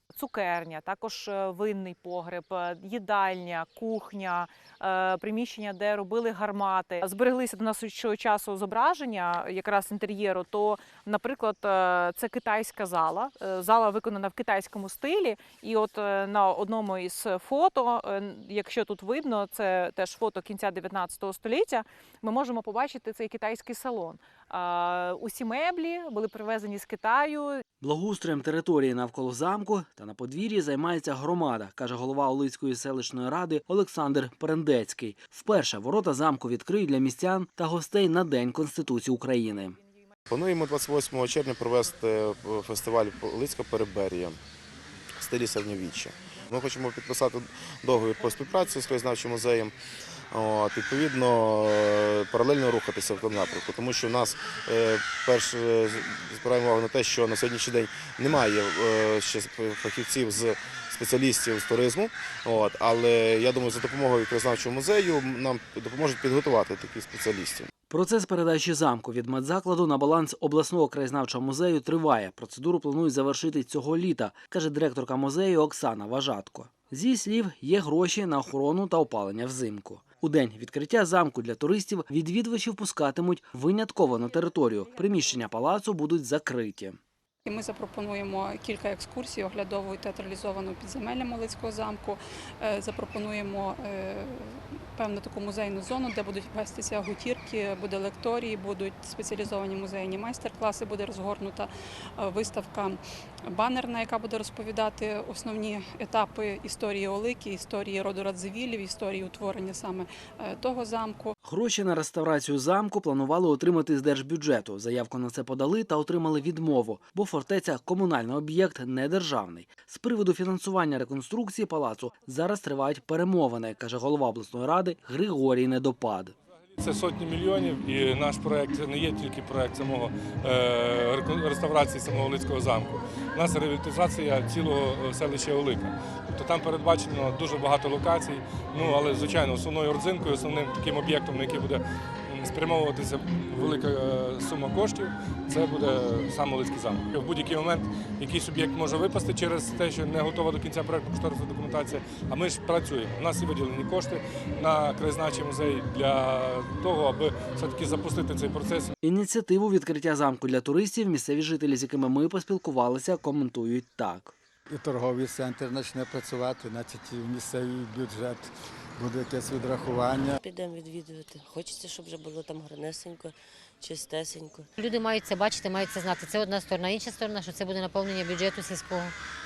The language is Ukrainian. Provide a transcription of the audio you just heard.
Цукерня, також е, винний погреб, е, їдальня, кухня, е, приміщення, де робили гармати. Збереглися до нашого часу зображення якраз інтер'єру. То, наприклад, це китайська зала. Зала виконана в китайському стилі. І от на одному із фото, якщо тут видно, це теж фото кінця 19 століття. Ми можемо побачити цей китайський салон. Е, Усі меблі були привезені з Китаю. Благоустроєм території навколо замку та на подвір'ї займається громада, каже голова Олицької селищної ради Олександр Перендецький. Вперше ворота замку відкриють для містян та гостей на День Конституції України. Плануємо 28 червня провести фестиваль Лицька Переберія в стилі середньовіччя. Ми хочемо підписати договір про співпрацю з краєзнавчим музеєм. От, відповідно, паралельно рухатися в тому напрямку, тому що в нас е, перше збираємо увагу на те, що на сьогоднішній день немає е, ще фахівців з спеціалістів з туризму. От, але я думаю, за допомогою краєзнавчого музею нам допоможуть підготувати таких спеціалістів. Процес передачі замку від медзакладу на баланс обласного краєзнавчого музею триває. Процедуру планують завершити цього літа, каже директорка музею Оксана Важатко. Зі слів, є гроші на охорону та опалення взимку. У день відкриття замку для туристів відвідувачів пускатимуть винятково на територію. Приміщення палацу будуть закриті. Ми запропонуємо кілька екскурсій оглядову і театралізовану підземелля Молицького замку. Е, Запропонуємо е, певну таку музейну зону, де будуть вестися гутірки, буде лекторії, будуть спеціалізовані музейні майстер-класи, буде розгорнута е, виставка банерна, яка буде розповідати основні етапи історії Олики, історії роду Радзивілів, історії утворення саме того замку. Гроші на реставрацію замку планували отримати з держбюджету. Заявку на це подали та отримали відмову, бо фортеця комунальний об'єкт не державний. З приводу фінансування реконструкції палацу зараз тривають перемовини, каже голова обласної ради Григорій Недопад. Це сотні мільйонів, і наш проект не є тільки проект самого е, реставрації самого Олицького замку. У нас реабілітація цілого е, селища Олика. Тобто там передбачено дуже багато локацій. Ну але звичайно, основною родзинкою, основним таким об'єктом, який буде спрямовуватися велика е, сума коштів, це буде сам Олицький замок. В будь-який момент якийсь об'єкт може випасти через те, що не готова до кінця проекту кошторисна документація. А ми ж працюємо. У нас є виділені кошти на краєзнавчий музей для того, аби все-таки запустити цей процес. Ініціативу відкриття замку для туристів місцеві жителі, з якими ми поспілкувалися, коментують так. і торговий центр почне працювати, значить і місцевий бюджет буде якесь відрахування. Підемо відвідувати. Хочеться, щоб вже було там гарнесенько, чистесенько. Люди мають це бачити, мають це знати. Це одна сторона. Інша сторона, що це буде наповнення бюджету сільського.